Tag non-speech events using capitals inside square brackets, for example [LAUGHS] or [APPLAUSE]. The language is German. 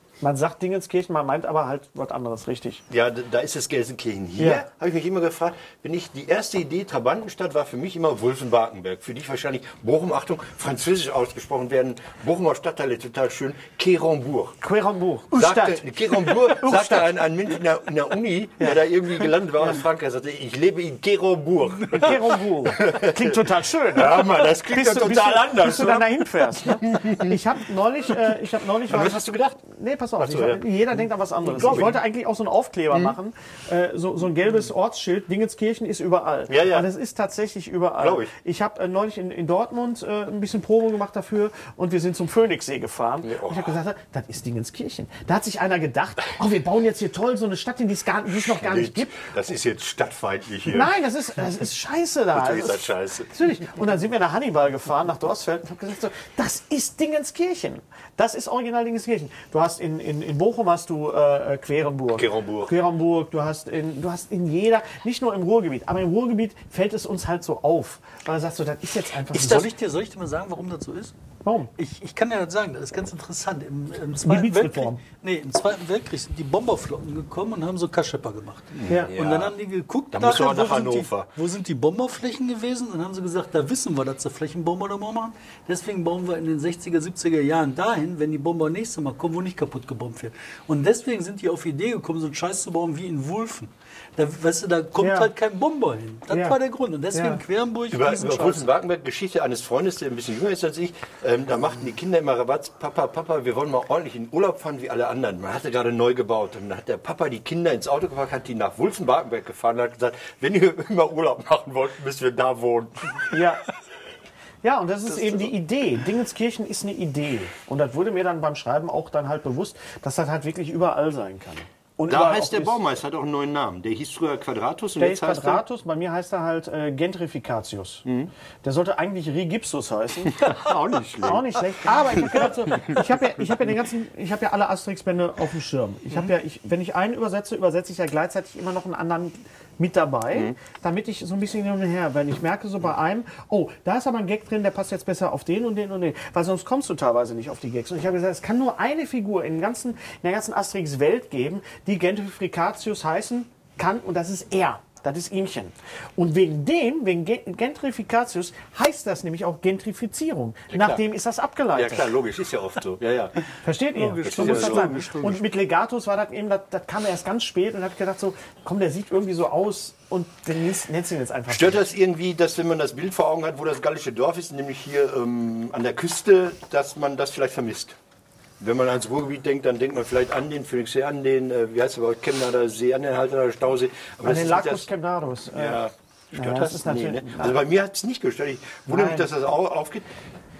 Man sagt Dingenskirchen, man meint aber halt was anderes, richtig. Ja, d- da ist es Gelsenkirchen. Hier Ja. habe ich mich immer gefragt, wenn ich die erste Idee Trabantenstadt war für mich immer Wulfenbartenberg. Für dich wahrscheinlich Bochum, Achtung, französisch ausgesprochen werden Bochumer Stadtteile total schön, Kerembourg. Querombuch, Sagte, Ustadt. [LAUGHS] Kerembourg sagte ein, ein Mensch in der, in der Uni, der da irgendwie gelandet war aus Frankreich, sagte, ich lebe in Kerembourg. Querombuch. Klingt total schön. ne? Ja, Mann, das klingt ja bist total du, anders. Bis du ne? dann dahin fährst. Ne? [LAUGHS] Ich habe neulich, äh, ich habe neulich was hast du gedacht? Nee, pass auf. so, ich hab, ja. Jeder denkt an was anderes. Ich, Glaub ich. Mhm. wollte eigentlich auch so einen Aufkleber machen, äh, so, so ein gelbes Ortsschild. Dingenskirchen ist überall. Ja, ja. Und es ist tatsächlich überall. Glaub ich. Ich habe äh, neulich in, in Dortmund äh, ein bisschen Probe gemacht dafür und wir sind zum Phoenixsee gefahren. Und ich habe gesagt, das ist Dingenskirchen. Da hat sich einer gedacht, oh, wir bauen jetzt hier toll so eine Stadt, hin, die es gar- die es noch gar nicht gibt. Das ist jetzt stadtfeindlich hier. Nein, das ist, das ist scheiße da. Natürlich ist das ist- scheiße. Natürlich. Und dann sind wir nach Hannibal gefahren, nach Dorsfeld, und hab gesagt, so, das ist Dingenskirchen. Das ist original Dingenskirchen. Du hast in, in, in Bochum hast du äh, Querenburg. Querenburg. Querenburg, du hast, in, du hast in jeder, nicht nur im Ruhrgebiet, aber im Ruhrgebiet fällt es uns halt so auf. Weil du sagst so, das ist jetzt einfach so. soll, ich dir, soll ich dir mal sagen, warum das so ist? Warum? Ich, ich kann dir das sagen, das ist ganz interessant. Im, im, Zweiten Weltkrieg, Gebietsreform. nee, Im Zweiten Weltkrieg sind die Bomberflotten gekommen und haben so Kaschepper gemacht. Ja. Und dann haben die geguckt, Da musst du nachher, auch nach wo, sind Hannover. die, wo sind die Bomberflächen gewesen und haben sie gesagt, da wissen wir, dass sie Flächenbombardement machen. Deswegen bauen wir in den 60er, 70er Jahren dahin, wenn die Bomber nächste Mal kommen, wo nicht kaputt gebombt wird. Und deswegen sind die auf die Idee gekommen, so einen Scheiß zu bauen wie in Wulfen. Da, weißt du, da kommt Ja. halt kein Bomber hin. Das Ja. war der Grund. Und deswegen Ja. Querenburg Über, diesen über Scheiß. Wulfenbartenberg, Geschichte eines Freundes, der ein bisschen jünger ist als ich, ähm, da machten die Kinder immer Rabatz, Papa, Papa, wir wollen mal ordentlich in Urlaub fahren wie alle anderen. Man hatte gerade neu gebaut und dann hat der Papa die Kinder ins Auto gepackt, hat die nach Wulfenbartenberg gefahren und hat gesagt, wenn ihr [LAUGHS] immer Urlaub machen wollt, müsst ihr da wohnen. Ja. Ja, und das ist eben die Idee. Dingenskirchen ist eine Idee. Und das wurde mir dann beim Schreiben auch dann halt bewusst, dass das halt wirklich überall sein kann. Und Da überall auch heißt der bis- Baumeister, hat auch einen neuen Namen. Der hieß früher Quadratus und Der jetzt ist heißt Quadratus, bei mir heißt er halt äh, Gentrificatius. Der sollte eigentlich Rigipsus heißen. er... Mhm. [LAUGHS] Auch nicht schlecht. Auch nicht schlecht. Aber ich habe gedacht, so, ich habe ja, ich hab ja den ganzen, ich habe ja alle Asterix-Bände auf dem Schirm. Ich Mhm. habe ja, ich, wenn ich einen übersetze, übersetze ich ja gleichzeitig immer noch einen anderen mit dabei, Mhm. damit ich so ein bisschen hin und her, wenn ich merke so bei einem, oh, da ist aber ein Gag drin, der passt jetzt besser auf den und den und den, weil sonst kommst du teilweise nicht auf die Gags. Und ich habe gesagt, es kann nur eine Figur in, dem ganzen, in der ganzen Asterix-Welt geben, die Gentrificatius heißen kann und das ist er. Das ist ihmchen. Und wegen dem, wegen Gen- Gentrificatius, heißt das nämlich auch Gentrifizierung. Nach dem ist das Ja abgeleitet. klar, logisch, ist ja oft so. Ja, ja. Versteht ihr? So ist muss ja das sein. Und mit Legatus war das eben, das, das kam erst ganz spät und hab gedacht so, komm, der sieht irgendwie so aus und den nennst nennst du ihn jetzt einfach. Stört das irgendwie, dass wenn man das Bild vor Augen hat, wo das gallische Dorf ist, nämlich hier ähm, an der Küste, dass man das vielleicht vermisst? Wenn man ans Ruhrgebiet denkt, dann denkt man vielleicht an den Phoenixsee, an den, äh, wie heißt der, überhaupt, Chemnader See, an den Halterner Stausee. Aber das An den ist nicht Lacus das, Kemnarus. Äh, ja, stört das? Naja, das ist nee, ne? natürlich- Also bei mir hat es nicht gestört. Ich wundere mich, dass das au- aufgeht.